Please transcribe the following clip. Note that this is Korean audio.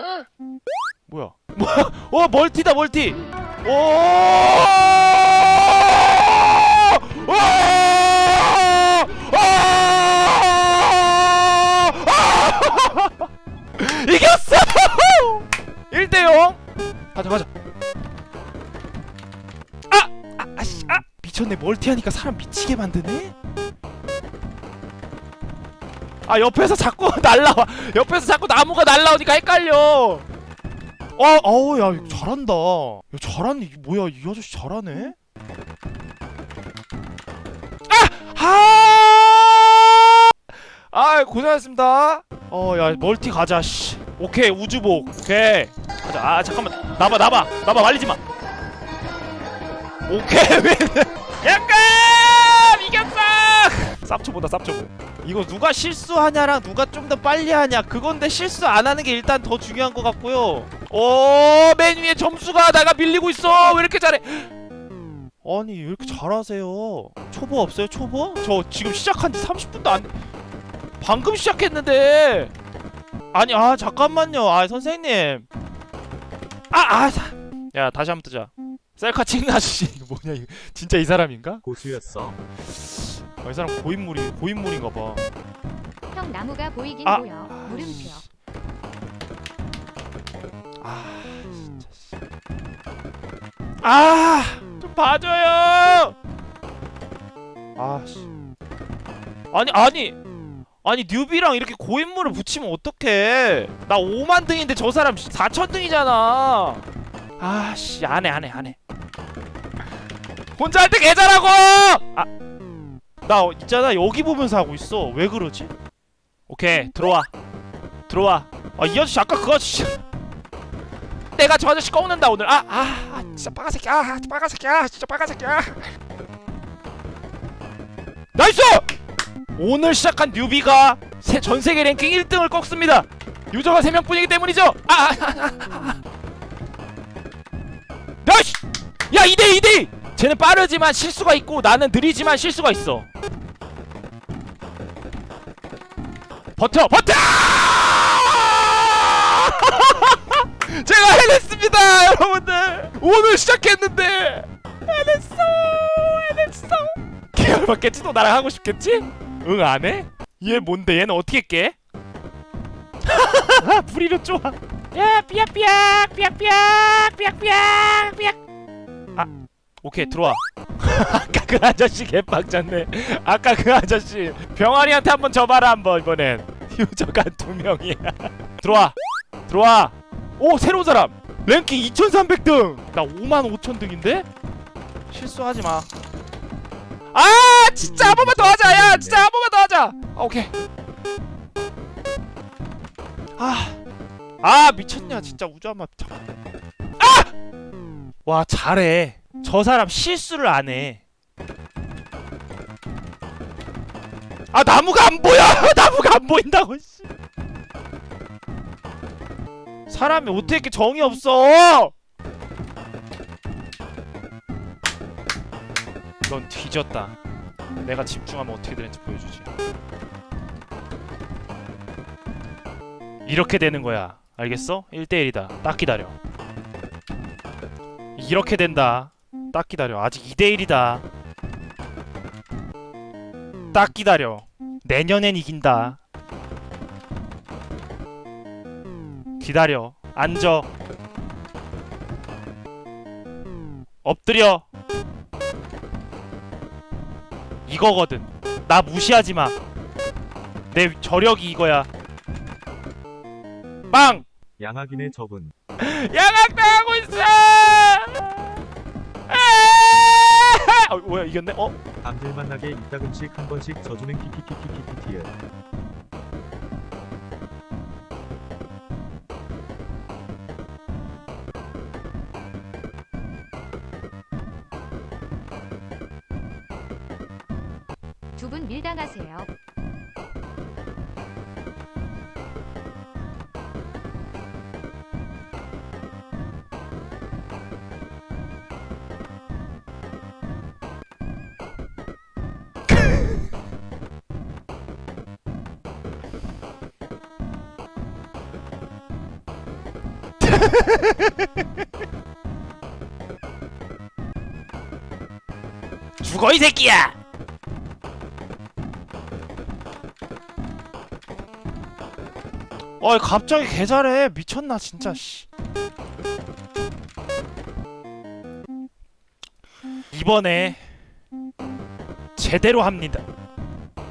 뭐야? 뭐야 어 멀티다 멀티! 오! 오! 오! 아! 이겼어 아! 아씨 아! 미쳤네 멀티하니까 사람 미치게 만드네 아 옆에서 자꾸 날라와 옆에서 자꾸 나무가 날라오니까 헷갈려 어, 어우 야 잘한다. 야 잘하네. 이게 뭐야 이 아저씨 잘하네. 아! 하! 아 고생하셨습니다. 어 야 멀티 가자 씨. 오케이 우주복. 오케이. 가자. 아 잠깐만 나봐 나봐 나봐 말리지 마. 오케이 왜? 약간 이겼어. 쌉초보다 쌉초보. 이거 누가 실수하냐랑 누가 좀 더 빨리 하냐 그건데 실수 안 하는 게 일단 더 중요한 것 같고요. 오맨 위에 점수가 나가 밀리고 있어. 왜 이렇게 잘해? 아니 왜 이렇게 잘하세요? 초보 없어요 초보? 저 지금 시작한 지 30분도 안 방금 시작했는데 아니 아 잠깐만요 아 선생님 아아 야 다시 한번 뜨자 셀카 찍는 아저씨 이거 뭐냐 이거. 진짜 이 사람인가? 고수였어. 아, 이 사람 고인물이 고인물인가 봐. 형 나무가 보이긴 아. 보여. 물음표. 아 진짜 씨. 아 좀 봐줘요! 아 씨. 아니 아니 아니 뉴비랑 이렇게 고인물을 붙이면 어떡해? 나 5만 등인데 저 사람 4천 등이잖아. 아씨. 안해 안해 안해 혼자 할 때 개잘하고! 아 나 있잖아 여기 보면서 하고 있어. 왜 그러지? 오케이 들어와. 들어와. 아 이 아저씨 아까 그 아저씨. 내가 저 아저씨 꺾는다 오늘. 아아 아, 진짜 빠가 새끼. 아 아, 빠가 새끼. 아 진짜 빠가 새끼. 아. 나이스! 오늘 시작한 뉴비가 세, 전 세계 랭킹 1등을 꺾습니다. 유저가 3명뿐이기 때문이죠. 아, 아, 아, 아, 아. 나이스! 야 2대 2대 쟤는 빠르지만 실수가 있고 나는 느리지만 실수가 있어. 버텨 버텨! 제가 해냈습니다 여러분들! 오늘 시작했는데! 해냈어! 해냈어! 계열 받겠지? 또 나랑 하고 싶겠지? 응 안해? 얘 뭔데? 얘는 어떻게 깨? 부리로 좋아 야 삐약삐약 삐약삐약 삐약삐약 삐약. 아 오케이 들어와. 아까 그 아저씨 개빡쳤네. 아까 그 아저씨 병아리한테 한번 져봐라 한번 이번엔. 유저가 두 명이야 들어와. 들어와. 오 새로운 사람. 랭킹 2300등. 나 5만 5천 등인데? 실수하지 마. 아 진짜 한 번만 더 하자. 야 진짜 한 번만 더 하자. 아, 오케이. 아아 미쳤냐. 진짜 우주한마 아와 잘해 저 사람 실수를 안 해 아 나무가 안 보여 나무가 안 보인다고 씨. 사람이 어떻게 이렇게 정이 없어 넌 뒤졌다. 내가 집중하면 어떻게 되는지 보여주지. 이렇게 되는 거야. 알겠어? 1대1이다. 딱 기다려. 이렇게 된다. 딱 기다려. 아직 2대1이다. 딱 기다려. 내년엔 이긴다. 기다려. 앉아. 엎드려. 이거거든. 나 무시하지 마. 내 저력이 이거야. 빵! 양악인의 적은 양악당하고 있어! 어, 뭐야 이겼네? 어? 남들 만나게 이따금씩 한 번씩 져주는 키키키키키키티에 두분 밀당하세요 죽어 이 새끼야! 어이 갑자기 개 잘해 미쳤나 진짜 씨. 이번에 제대로 합니다.